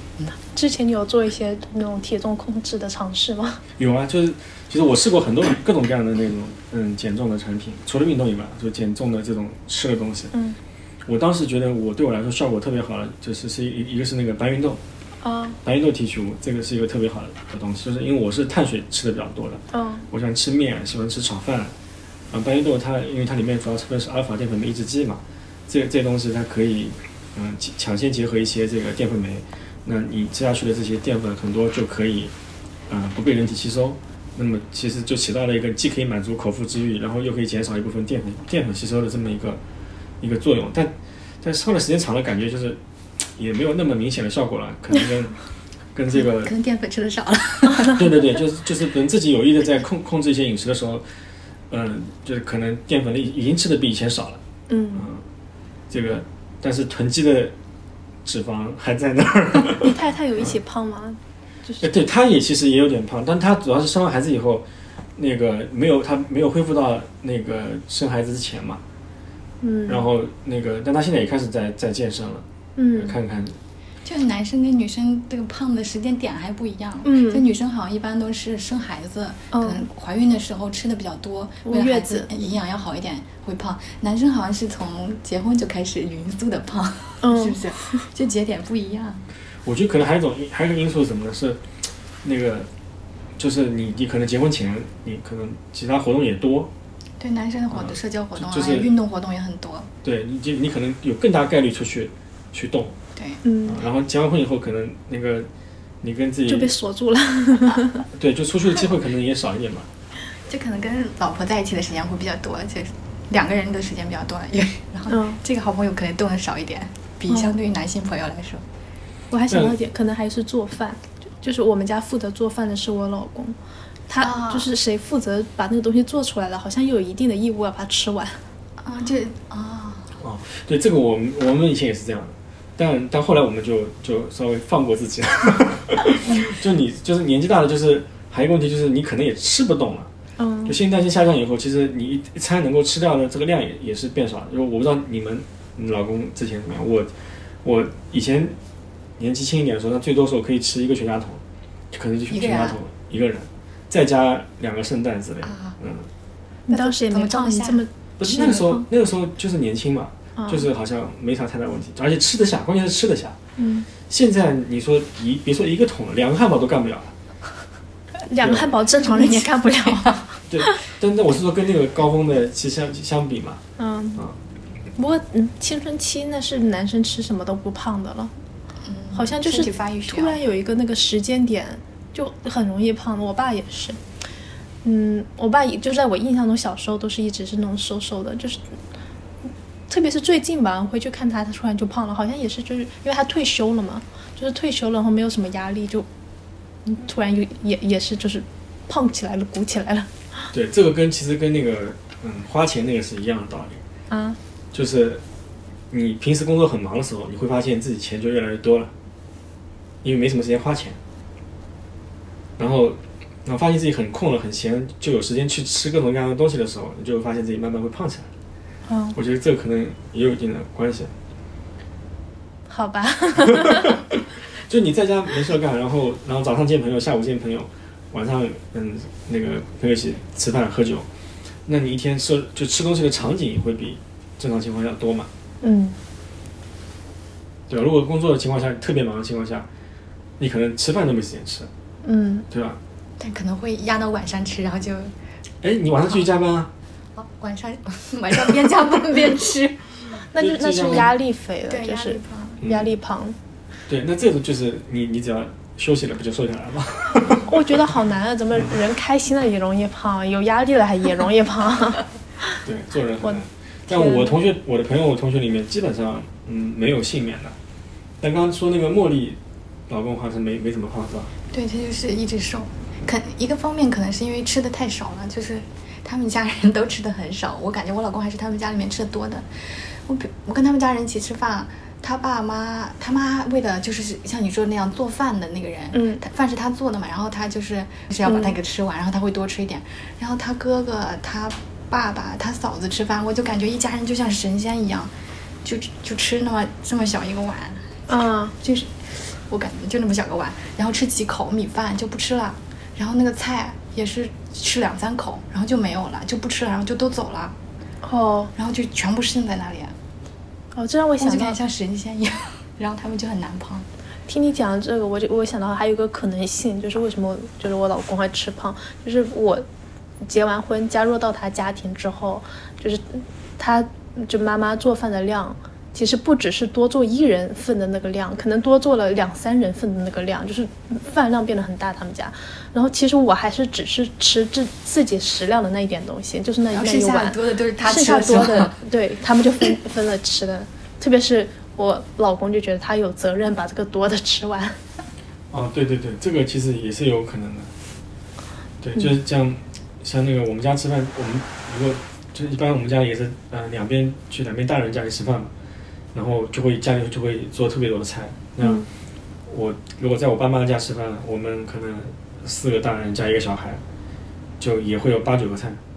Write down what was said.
之前你有做一些那种体重控制的尝试吗？有啊，就是其实我试过很多种各种各样的那种嗯减重的产品，除了运动以外，就减重的这种吃的东西。嗯我当时觉得我对我来说效果特别好的，就是是一一个是那个白云豆，啊白云豆提取物，这个是一个特别好的东西，就是因为我是碳水吃的比较多的，嗯我喜欢吃面，喜欢吃炒饭。啊，白云豆它因为它里面主要成分是阿尔法淀粉酶抑制剂嘛，这这东西它可以嗯结抢先结合一些这个淀粉酶，那你吃下去的这些淀粉很多就可以啊、不被人体吸收，那么其实就起到了一个既可以满足口腹之欲，然后又可以减少一部分淀粉淀粉吸收的这么一个一个作用。但但是后来时间长了，感觉就是嘖也没有那么明显的效果了，可能跟跟这个可能淀粉吃的少了。 对对对，就是就是可能自己有意的在控控制一些饮食的时候，嗯、就是可能淀粉类已经吃的比以前少了，嗯，嗯，这个但是囤积的脂肪还在 那儿。你太太有一起胖吗？就哎是对，她也其实也有点胖，但她主要是生完孩子以后，那个没有她没有恢复到那个生孩子之前嘛，嗯然后那个但她现在也开始在在健身了，嗯看看就男生跟女生这个胖的时间点还不一样，嗯就女生好像一般都是生孩子，嗯可能怀孕的时候吃的比较多，坐为了月孩子子哎营养要好一点会胖。男生好像是从结婚就开始匀速的胖，是嗯不 是？就节点不一样。我觉得可能还有一种因，还有一个因素是什么呢？是那个，就是你你可能结婚前，你可能其他活动也多，对男生的活嗯动、社交活动啊，就就是还有运动活动也很多。对你就你可能有更大概率出去去动、对，嗯啊，然后结完婚以后，可能那个你跟自己就被锁住了。对就出去的机会可能也少一点嘛。就可能跟老婆在一起的时间会比较多，就两个人的时间比较多，也 然后嗯，这个好朋友可能动的少一点，比嗯相对于男性朋友来说。我还想到一点，可能还是做饭，就就是我们家负责做饭的是我老公，他啊就是谁负责把那个东西做出来了，好像又有一定的义务要把它吃完。啊，就啊，哦，对，这个我们我们以前也是这样的，但但后来我们就就稍微放过自己了。 就你就是年纪大了，就是还有一个问题就是你可能也吃不动了。嗯就新陈代谢下降以后，其实你一一餐能够吃掉的这个量也也是变少的。因为我不知道你们你老公之前怎么样，我我以前年纪轻一点的时候，那最多时候可以吃一个全家桶，就可能就全一个人家啊桶一个人，再加两个圣诞之类的啊。嗯，你当时也没怎胖，么你装得下这么不是吃那个时得候胖，那个时候就是年轻嘛，啊就是好像没啥太大问题，而且吃得下，关键是吃得下。嗯，现在你说一别说一个桶了，两个汉堡都干不了了。两个汉堡正常人也干不了。 对，但那我是说跟那个高峰的期相相比嘛，嗯啊，不过嗯，青春期那是男生吃什么都不胖的了，嗯好像就是身体发育需要突然有一个那个时间点，就很容易胖的。我爸也是，嗯，我爸也就在我印象中，小时候都是一直是那种瘦瘦的，就是嗯特别是最近吧，回去看他，他突然就胖了，好像也是就是因为他退休了嘛，就是退休了，然后没有什么压力，就嗯突然有也也是就是胖起来了，鼓起来了对，这个跟其实跟那个嗯花钱那个是一样的道理，啊，就是你平时工作很忙的时候，你会发现自己钱就越来越多了，因为没什么时间花钱。然后，然后发现自己很空了、很闲，就有时间去吃各种各样的东西的时候，你就会发现自己慢慢会胖起来。嗯，我觉得这个可能也有一定的关系。好吧，就你在家没事儿干，然后然后早上见朋友，下午见朋友，晚上嗯那个朋友一起吃饭喝酒，那你一天吃就吃东西的场景也会比正常情况下多嘛？嗯对吧？如果工作的情况下特别忙的情况下，你可能吃饭都没时间吃，嗯。对吧？但可能会压到晚上吃，然后就、哎，你晚上继续加班啊？哦晚上 晚上边 加班边吃，那就就那这样是压力肥了，对，就压力是胖。嗯压力胖。对，那这种就是你你只要休息了，不就瘦下来了吗？ 我觉得好难啊，怎 么人开心了也容易胖，有压力了还也容易胖？ 对，做人我很难。但天我哪同学、我的朋友、我同学里面，基本上嗯没有幸免的。但刚刚说那个茉莉老公好像没没怎么胖是吧？对，这就是一直瘦。可一个方面可能是因为吃的太少了，就是他们家人都吃的很少，我感觉我老公还是他们家里面吃的多的。我比我跟他们家人一起吃饭，他爸妈他妈为了就是像你说的那样做饭的那个人，嗯他饭是他做的嘛，然后他就是就是要把那个吃完，然后他会多吃一点，然后他哥哥他爸爸他嫂子吃饭，我就感觉一家人就像神仙一样，就就吃那么这么小一个碗，嗯，就是我感觉就那么小个碗，然后吃几口米饭就不吃了，然后那个菜也是吃两三口，然后就没有了，就不吃了，然后就都走了，哦然后就全部剩在那里，哦，这让我我就想感到觉，像神仙一样，然后他们就很难胖。听你讲这个，我就我想到还有一个可能性，就是为什么就是我老公会吃胖，就是我结完婚加入到他家庭之后，就是他就妈妈做饭的量。其实不只是多做一人份的那个量，可能多做了两三人份的那个量，就是饭量变得很大。他们家，然后其实我还是只是吃自自己食量的那一点东西，就是那然后那剩一下碗的，多的都是他剩吃下的，多是的吧，对他们就分分了吃的，特别是我老公就觉得他有责任把这个多的吃完。哦，对对对，这个其实也是有可能的。对，就是这样，像那个我们家吃饭，我们如果就一般我们家也是，呃，两边去两边大人家里吃饭嘛，然后就会家里就会做特别多的菜。那、嗯我如果在我爸妈家吃饭，我们可能四个大人加一个小孩，就也会有八九个菜。